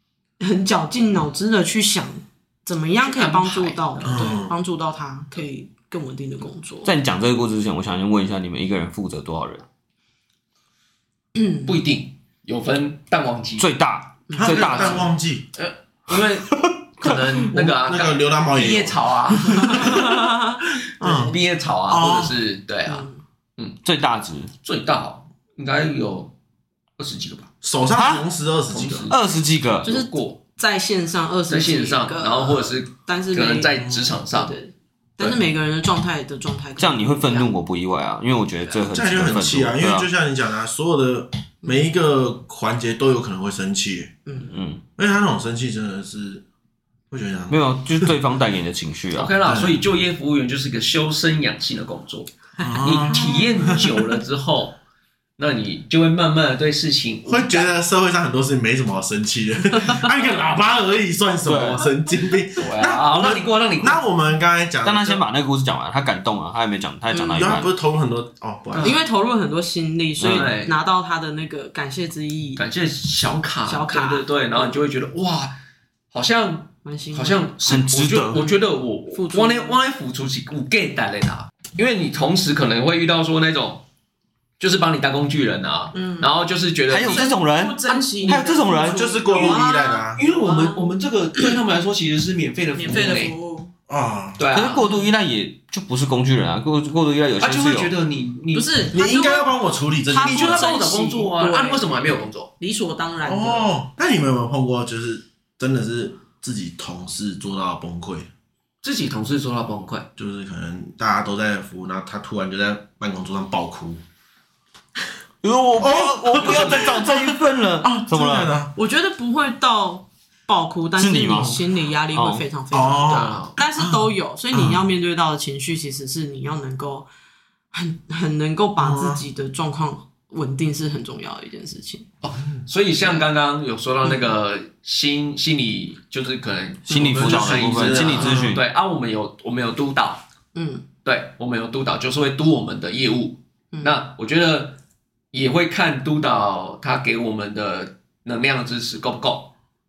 很绞尽脑汁的去想怎么样可以帮助到，去安排对嗯，帮助到他可以更稳定的工作。在你讲这个故事之前，我想先问一下，你们一个人负责多少人？嗯不一定有分淡旺季，最大他最大但的忘记因为可能那个啊，那个流浪猫毕也业有，潮啊，嗯， 毕业潮哦啊，或者是对啊，嗯最大值最大应该有二十几个吧，手上同时二十几个同，时二十几个就，是有过在线上二在十线上，然后或者是但是可能每在职场上，对，但是每个人的状态的状态可能这样你会愤不一样怒，我不意外啊，因为我觉得这很这值样就得愤很气啊！怒，因对为啊就，像你讲的啊，所有的每一个环节都有可能会生气，嗯，而且他那种生气真的是会觉得没有，就是对方带给你的情绪啊。 OK 啦，对所以就业服务员就是一个修身养性的工作。啊你体验久了之后，那你就会慢慢的对事情会觉得社会上很多事情没什么好生气的，按个喇叭而已算什么？对神经病！无感啊，好让你过，让你过。那我们刚才讲的就，但他先把那个故事讲完，他感动啊了，他还没讲，他还讲到一因为他半不。是投入很多哦，不好意思嗯因为投入了很多心力，所以对拿到他的那个感谢之意，感谢小卡，小卡对对对，然后你就会觉得哇，好像蛮心好像是很值得我觉得我付觉出得我我来我来付出几股 get 带来啦，因为你同时可能会遇到说那种就是把你当工具人啊，嗯然后就是觉得还有这种人不，珍惜，还有这种人就是过度依赖的啊。因为我们我们这个对他们来说其实是免费的服务免费的欸服务，啊，对可是啊，过度依赖也就不是工具人啊，过过度依赖有他些就是会有觉得你你不是你他就应该要会帮我处理这件他事。你就在帮我找工作啊，对那、你为什么还没有工作？理所当然的。哦，那你们有没有碰过，就是真的是自己同事做到崩溃？自己同事做到崩溃，就是可能大家都在服务，然后他突然就在办公桌上爆哭。因为哎我不要，我不要再找这一份了啊 怎么真的了？呢？我觉得不会到爆哭，但是你吗心理压力哦会非常非常大，哦但是都有，所以你要面对到的情绪其实是你要能够很很能够把自己的状况稳定是很重要的一件事情。所以像刚刚有说到那个心心理，就是可能心理辅导的部分，心就是心理理咨询，对啊，我们有我们有督导，嗯，对我们有督导，就是会督我们的业务。嗯那我觉得也会看督导他给我们的能量支持够不够。